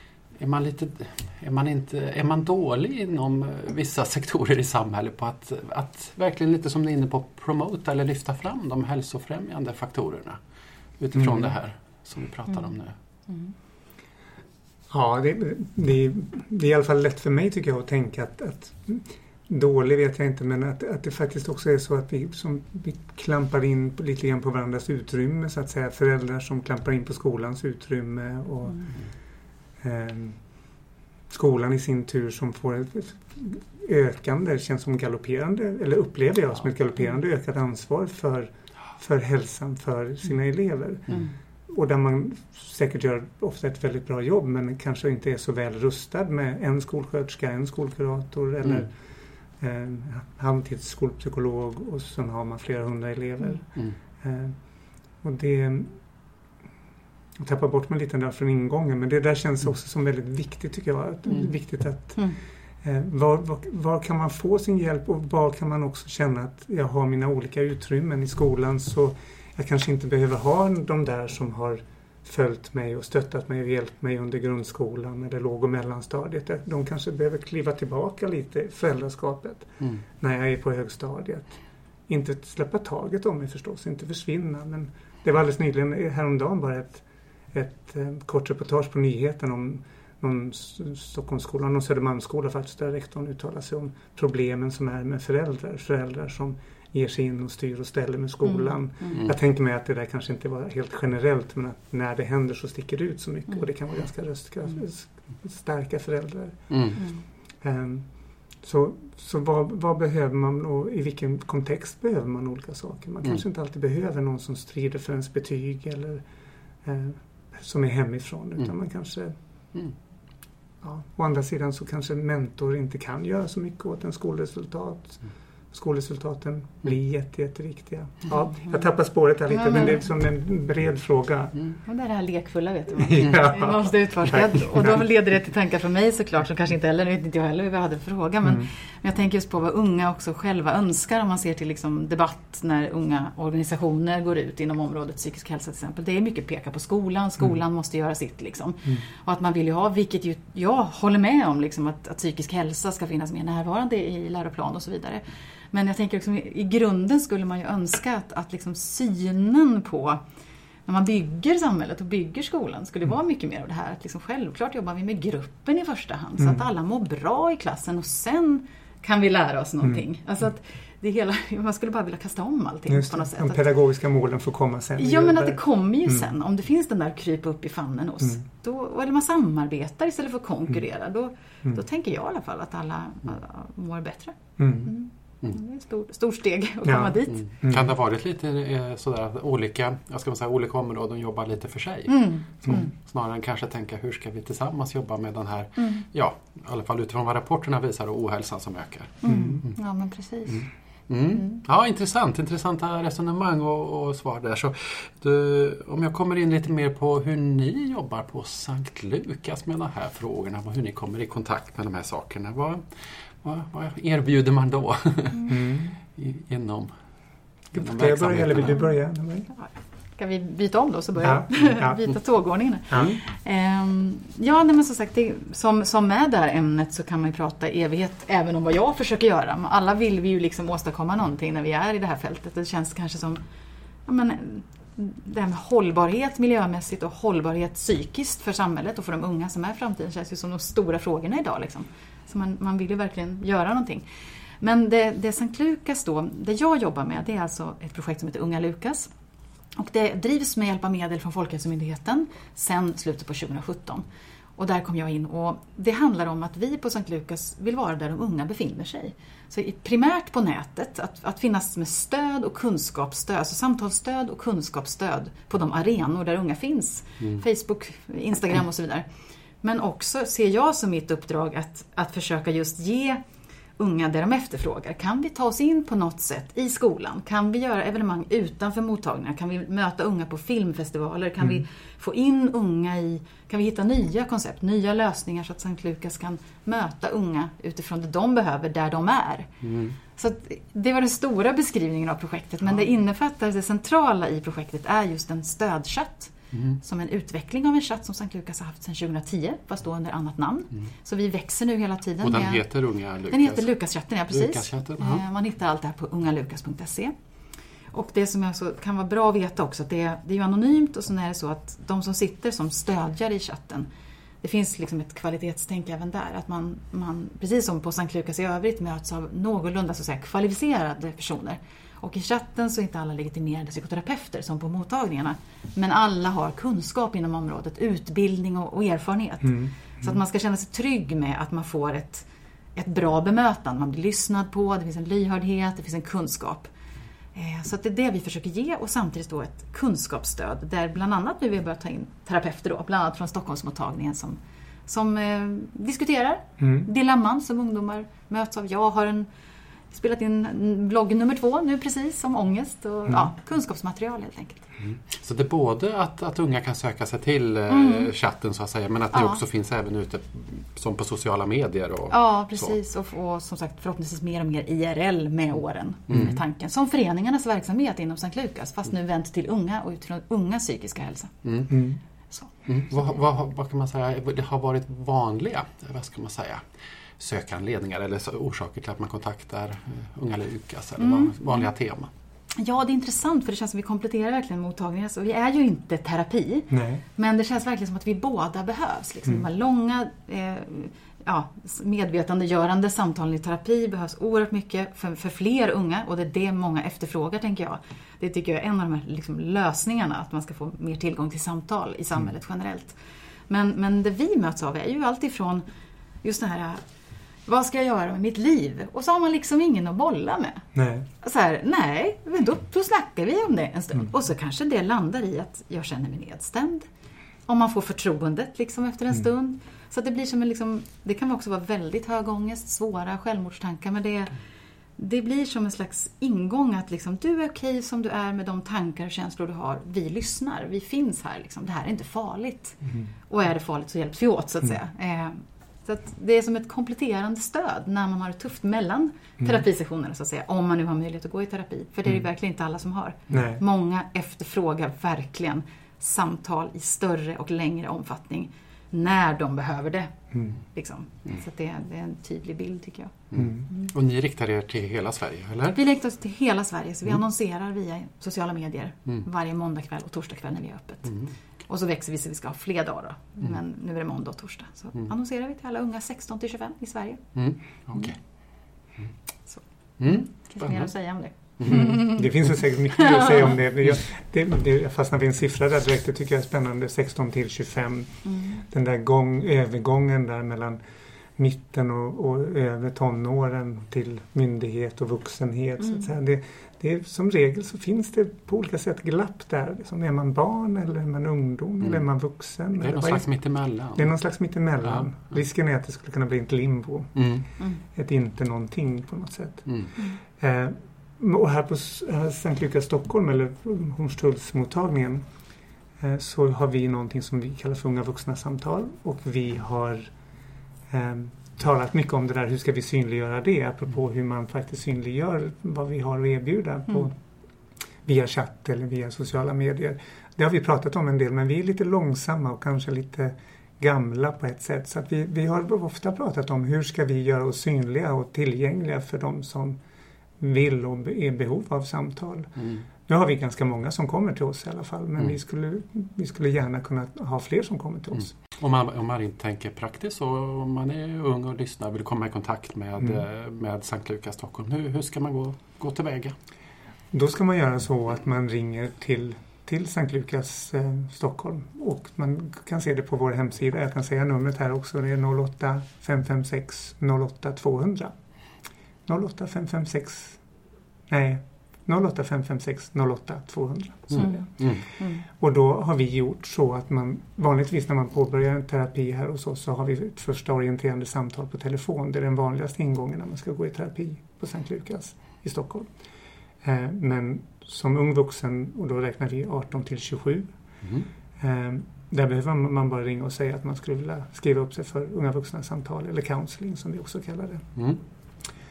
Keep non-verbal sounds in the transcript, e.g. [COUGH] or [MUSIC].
är, man lite, är, man inte, är man dålig inom eh, vissa [LAUGHS] sektorer i samhället på att, att verkligen lite som ni är inne på promota eller lyfta fram de hälsofrämjande faktorerna utifrån mm. det här som vi pratar om nu? Mm. Ja, det, det, det, är i alla fall lätt för mig tycker jag att tänka att, att dålig vet jag inte men att, att det faktiskt också är så att vi, som, vi klampar in lite grann på varandras utrymme så att säga. Föräldrar som klampar in på skolans utrymme och mm. eh, skolan i sin tur som får ett ökande, känns som galopperande, eller upplever jag som ett galopperande ökat ansvar för, för hälsan för sina mm. elever. Mm. Och där man säkert gör ofta ett väldigt bra jobb men kanske inte är så väl rustad med en skolsköterska, en skolkurator eller mm eh, halvtidsskolpsykolog och sen har man flera hundra elever. Mm. Eh, och det jag tappar bort mig lite där från ingången men det där känns mm. också som väldigt viktigt tycker jag. Mm. Viktigt att mm. eh, var, var, var, kan man få sin hjälp och var kan man också känna att jag har mina olika utrymmen i skolan så jag kanske inte behöver ha de där som har följt mig och stöttat mig och hjälpt mig under grundskolan eller låg och mellanstadiet. De kanske behöver kliva tillbaka lite i föräldraskapet mm. när jag är på högstadiet. inte släppa taget om mig förstås, inte försvinna. Men det var alldeles nyligen, häromdagen bara ett, ett, ett kort reportage på nyheten om någon Stockholmsskola, någon Södermalmsskola faktiskt, där rektorn uttalar sig om problemen som är med föräldrar. Föräldrar som ger sig in och styr och ställer med skolan. Mm. Mm. Jag tänker mig att det där kanske inte var helt generellt men att när det händer så sticker det ut så mycket mm. och det kan vara ganska röststarka föräldrar. Um, så så vad, vad, behöver man och i vilken kontext behöver man olika saker? Man kanske inte alltid behöver någon som strider för ens betyg eller eh, som är hemifrån utan man kanske Ja, å andra sidan så kanske mentor inte kan göra så mycket åt en skolresultat. Mm skolresultaten blir jätte, jätteviktiga. Ja, jag tappar spåret här lite men det är som en bred fråga. Mm. Och det är det här lekfulla vet du. [LAUGHS] ja. Man måste utforska. Och då leder det till tankar från mig såklart som kanske inte heller, nu vet inte jag heller vad jag hade fråga. Men, mm. men jag tänker just på vad unga också själva önskar om man ser till liksom debatt när unga organisationer går ut inom området psykisk hälsa till exempel. Det är mycket peka på skolan, skolan mm. måste göra sitt liksom. Mm. Och att man vill ju ha, vilket ju jag håller med om, liksom, att, att psykisk hälsa ska finnas mer närvarande i läroplan och så vidare. Men jag tänker liksom, i grunden skulle man ju önska att, att liksom synen på när man bygger samhället och bygger skolan skulle vara mycket mer av det här att liksom självklart jobbar vi med gruppen i första hand så att mm. alla mår bra i klassen och sen kan vi lära oss någonting. Mm. Alltså att det hela, [LAUGHS] man skulle bara vilja kasta om allting Just på något sätt. De pedagogiska målen får komma sen. Ja men att det kommer ju mm. sen. Om det finns den där krypa upp i famnen hos. Mm. Då, eller man samarbetar istället för att konkurrera. Då, mm. då tänker jag i alla fall att alla mår bättre. Mm. Det är ett stort, stort steg att ja. komma dit. Mm. mm. Kan det ha varit lite eh, sådär att olika, jag ska säga, olika områden jobbar lite för sig? Mm. mm. Snarare än kanske tänka hur ska vi tillsammans jobba med den här, mm. ja, i alla fall utifrån vad rapporterna visar, och ohälsan som ökar. Ja men precis. Mm. Ja, intressant. Intressanta resonemang och, och svar där. Så du, om jag kommer in lite mer på hur ni jobbar på Sankt Lukas med de här frågorna och hur ni kommer i kontakt med de här sakerna. Vad, vad, vad erbjuder man då mm. inom, inom Ska jag börja eller vill du börja? Ska vi byta om då så börjar ja. [LAUGHS] ja. byta tågordningen? Ja, ehm, ja nej, men som sagt, det, som, som med det här ämnet så kan man ju prata evighet även om vad jag försöker göra. Alla vill vi ju liksom åstadkomma någonting när vi är i det här fältet. Det känns kanske som ja, men, det här med hållbarhet miljömässigt och hållbarhet psykiskt för samhället och för de unga som är framtiden känns ju som de stora frågorna idag. Liksom. Så man, man vill ju verkligen göra någonting. Men det, det Sankt Lukas då, det jag jobbar med, det är alltså ett projekt som heter Unga Lukas. Och det drivs med hjälp av medel från Folkhälsomyndigheten sedan slutet på 2017. Och där kom jag in och det handlar om att vi på Sankt Lukas vill vara där de unga befinner sig. Så primärt på nätet, att, att finnas med stöd och kunskapsstöd, alltså samtalsstöd och kunskapsstöd på de arenor där unga finns. Mm. Facebook, Instagram och så vidare. Men också ser jag som mitt uppdrag att, att försöka just ge unga det de efterfrågar. Kan vi ta oss in på något sätt i skolan? Kan vi göra evenemang utanför mottagningar? Kan vi möta unga på filmfestivaler? Kan mm. vi få in unga i... Kan vi hitta nya koncept, nya lösningar så att Sankt Lukas kan möta unga utifrån det de behöver där de är? Mm. Så det var den stora beskrivningen av projektet men ja. det innefattar, det centrala i projektet är just en stödchatt Mm. Som en utveckling av en chatt som Sankt Lukas har haft sedan 2010, fast då under annat namn. Mm. Så vi växer nu hela tiden. Och den med, heter Unga Lukas? Den heter Lukaschatten, ja precis. Lukaschatten, uh Man hittar allt det här på ungalukas.se. Och det som alltså kan vara bra att veta också, att det är, det är ju anonymt och så är det så att de som sitter som stödjare i chatten, det finns liksom ett kvalitetstänk även där. Att man, man, precis som på Sankt Lukas i övrigt, möts av någorlunda så att säga, kvalificerade personer och i chatten så är inte alla legitimerade psykoterapeuter som på mottagningarna. Men alla har kunskap inom området, utbildning och, och erfarenhet. Mm. Mm. Så att man ska känna sig trygg med att man får ett, ett bra bemötande. Man blir lyssnad på, det finns en lyhördhet, det finns en kunskap. Eh, så det är det vi försöker ge och samtidigt då ett kunskapsstöd där bland annat nu vi har börjat ta in terapeuter då, bland annat från Stockholmsmottagningen som, som eh, diskuterar mm. dilemman som ungdomar möts av. Jag har en spelat in blogg nummer två nu precis om ångest och mm. ja, kunskapsmaterial helt enkelt. Mm. Så det är både att, att unga kan söka sig till eh, mm. chatten så att säga men att det ja. också finns även ute som på sociala medier. Och ja precis och, och, som sagt förhoppningsvis mer och mer IRL med åren mm. med tanken. Som föreningarnas verksamhet inom Sankt Lukas fast nu vänt till unga och utifrån unga psykiska hälsa. Mm. Mm. Så. Vad, vad, vad, kan man säga det har varit vanliga, vad ska man säga, sökanledningar eller orsaker till att man kontaktar eh, Unga Lukas eller Mm. van- vanliga teman? Ja, det är intressant för det känns som att vi kompletterar verkligen mottagningen. Så vi är ju inte terapi, Nej. men det känns verkligen som att vi båda behövs. Liksom. De här långa eh, ja, medvetandegörande samtalen i terapi behövs oerhört mycket för, för fler unga och det är det många efterfrågar, tänker jag. Det tycker jag är en av de här liksom, lösningarna, att man ska få mer tillgång till samtal i samhället generellt. Men, men det vi möts av är ju alltifrån just det här vad ska jag göra med mitt liv? Och så har man liksom ingen att bolla med. Nej. Så här, nej, men då, då snackar vi om det en stund. Och så kanske det landar i att jag känner mig nedstämd. Om man får förtroendet liksom efter en stund. Så det blir som en liksom, det kan också vara väldigt hög ångest, svåra självmordstankar. Men det, det blir som en slags ingång att liksom, du är okej som du är med de tankar och känslor du har. Vi lyssnar, vi finns här. Liksom. Det här är inte farligt. Och är det farligt så hjälps vi åt så att säga. Eh, så att det är som ett kompletterande stöd när man har det tufft mellan terapisessionerna så att säga. Om man nu har möjlighet att gå i terapi. För det är ju verkligen inte alla som har. Nej. Många efterfrågar verkligen samtal i större och längre omfattning när de behöver det. Mm. Liksom. Så att det, är, det är en tydlig bild tycker jag. Mm. Och ni riktar er till hela Sverige, eller? Vi riktar oss till hela Sverige så vi annonserar via sociala medier Mm. varje måndagkväll och torsdagkväll när vi har öppet. Mm. Och så växer vi så vi ska ha fler dagar då. Men nu är det måndag och torsdag. Så annonserar vi till alla unga 16 till 25 i Sverige. Mm. Okej. Så. Mm. Finns det mer att säga om det? Det finns ju säkert mycket mer att säga om det. Jag, [LAUGHS] det, det jag fastnade vid en siffra där direkt. Det tycker jag är spännande. 16 till 25. Den där gång, övergången där mellan mitten och, och över tonåren till myndighet och vuxenhet. Så att säga. Det, det är, som regel så finns det på olika sätt glapp där. Liksom, är man barn eller är man ungdom eller är man vuxen? Det är någon slags mittemellan. det är någon slags mittemellan. Ja. Risken är att det skulle kunna bli ett limbo. Mm. Ett inte någonting på något sätt. Mm. Eh, och här på Sankt Lukas Stockholm, eller Hornstullsmottagningen, eh, så har vi någonting som vi kallar för Unga vuxna-samtal. Och vi har eh, talat mycket om det där, hur ska vi synliggöra det? Apropå hur man faktiskt synliggör vad vi har att erbjuda på, Mm. via chatt eller via sociala medier. Det har vi pratat om en del, men vi är lite långsamma och kanske lite gamla på ett sätt. Så att vi, vi har ofta pratat om hur ska vi göra oss synliga och tillgängliga för de som vill och är i behov av samtal. Mm. Nu har vi ganska många som kommer till oss i alla fall men Mm. vi, skulle, vi skulle gärna kunna ha fler som kommer till oss. Om man, om man inte tänker praktiskt och om man är ung och lyssnar och vill komma i kontakt med, Mm. eh, med Sankt Lukas Stockholm. Hur, hur ska man gå, gå tillväga? Då ska man göra så att man ringer till, till Sankt Lukas eh, Stockholm och man kan se det på vår hemsida. Jag kan säga numret här också. Det är 08 556 08 200. 08 556 Nej, 08 556 08 200. Så är det. Mm. Mm. Och då har vi gjort så att man vanligtvis när man påbörjar en terapi här hos oss så har vi ett första orienterande samtal på telefon. Det är den vanligaste ingången när man ska gå i terapi på Sankt Lukas i Stockholm. Eh, Men som ung vuxen, och då räknar vi 18 till 27, Mm. eh, där behöver man bara ringa och säga att man skulle vilja skriva upp sig för unga vuxna samtal eller counseling som vi också kallar det.